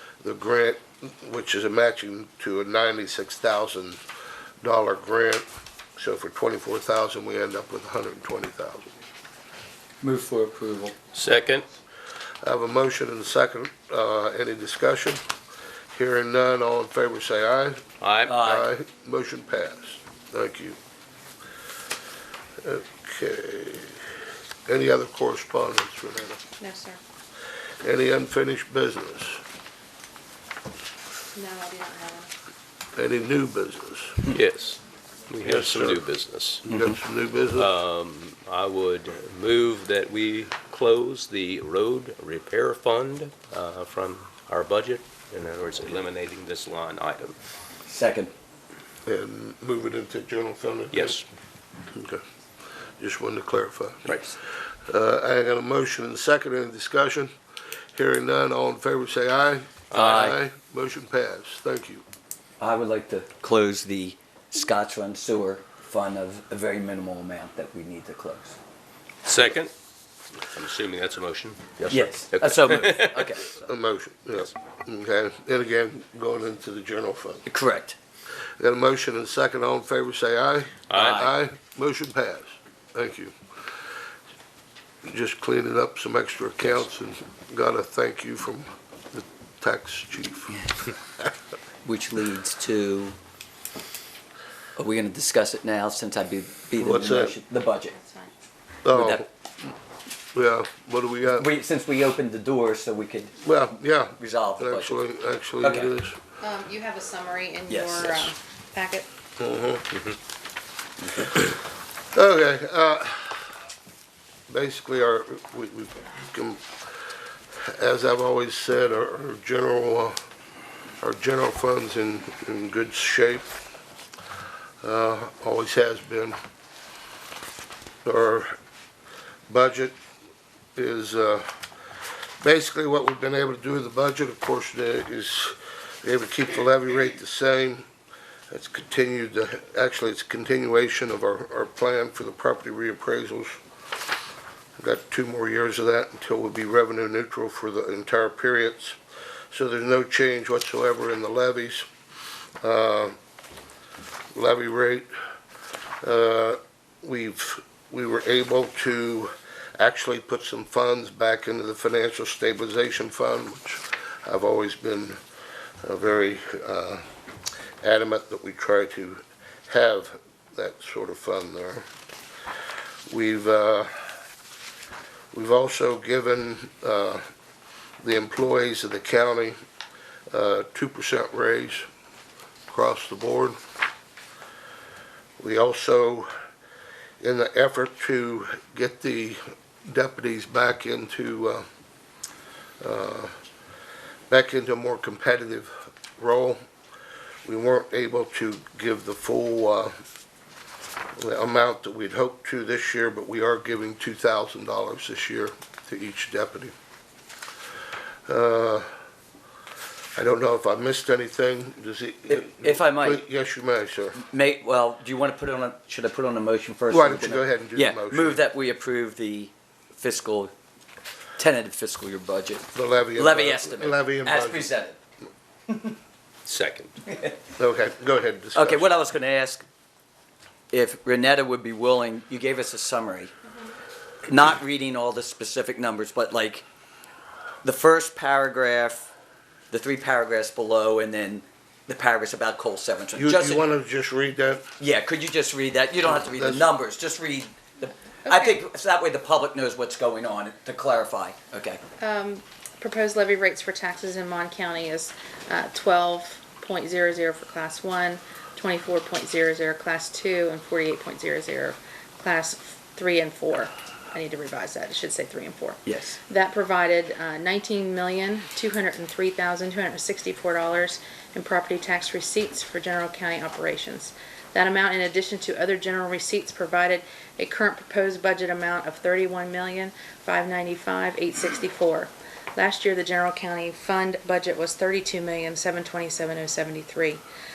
the grant, which is a matching to a ninety-six thousand dollar grant. So for twenty-four thousand, we end up with a hundred and twenty thousand. Move for approval. Second. I have a motion and a second. Uh, any discussion? Hearing none, all in favor say aye. Aye. Aye. Motion passed. Thank you. Okay. Any other correspondence, Renetta? No, sir. Any unfinished business? No, I do not have Any new business? Yes. We have Yes, some sir. new business. You got some new business? Um, I would move that we close the road repair fund, uh, from our budget. In other words, eliminating this line item. Second. And move it into general fund? Yes. Okay. Just wanted to clarify. Right. Uh, I got a motion and second. Any discussion? Hearing none, all in favor say aye. Aye. Motion passed. Thank you. I would like to close the Scotch Run Sewer Fund of a very minimal amount that we need to close. Second. I'm assuming that's a motion. Yes. Okay. Uh, So moved. Okay. so- A motion, yes. Okay, and again, going into the general fund. Correct. Got a motion and second, all in favor, say aye. Aye. Motion passed. Thank you. Just cleaning up some extra accounts and got a thank you from the tax chief. Which leads to, are we going to discuss it now since I be, be the What's that? motion- The budget. it. That's fine. Oh, Would yeah, what do we that- got? We, since we opened the door so we could Well, yeah, resolve the budget. actually, actually it Okay. is. Um, you have a summary in your, Yes, yes. um, packet. Okay, uh, basically, our, we, we, com- as I've always said, our, our general, uh, our general fund's in, in good shape. Uh, always has been. Our budget is, uh, basically what we've been able to do with the budget, of course, there is, be able to keep the levy rate the same. It's continued, uh, actually, it's a continuation of our, our plan for the property reappraisals. We've Got two more years of that until we'll be revenue neutral for the entire periods. So there's no change whatsoever in the levies. Uh, Levy rate, uh, we've, we were able to actually put some funds back into the financial stabilization fund, which I've always been uh, very uh, adamant that we try to have that sort of fund there. We've, uh, we've also given, uh, the employees of the county, uh, two percent raise across the board. We also, in the effort to get the deputies back into, uh, uh, back into a more competitive role, we weren't able to give the full uh, the amount that we'd hoped to this year, but we are giving $2,000 this year to each deputy. Uh, I don't know if I missed anything. Does it? If- if I might. Yes, you may, sir. May, well, do you want to put it on, a should I put on a motion first? Why don't you go ahead and do the Yeah, motion. move that we approve the fiscal, tentative fiscal year budget, The levy. and levy budget. estimate. Levy and As budget. presented. Second. Okay, go ahead. and discuss. Okay, what I was gonna ask, if Renetta would be willing, you gave us a summary. Not reading all the specific numbers, but like, the first paragraph, the three paragraphs below, and then the paragraphs about coal severance. You, Just- you want to just read that? Yeah, could you just read that? You don't have to read the That's- numbers, just read the, I Okay. think, so that way the public knows what's going on, to clarify, okay? Proposed levy rates for taxes in Mon County is, uh, twelve point zero zero for class one, twenty-four point zero zero class two, and forty-eight point zero zero class three and four. I need to revise that. It should say three and four. Yes. That provided uh, nineteen million, two hundred and three thousand, two hundred and sixty-four dollars in property tax receipts for general county operations. That amount, in addition to other general receipts, provided a current proposed budget amount of thirty-one million, five ninety-five, eight sixty-four. Last year, the general county fund budget was thirty-two million, seven twenty-seven, oh seventy-three.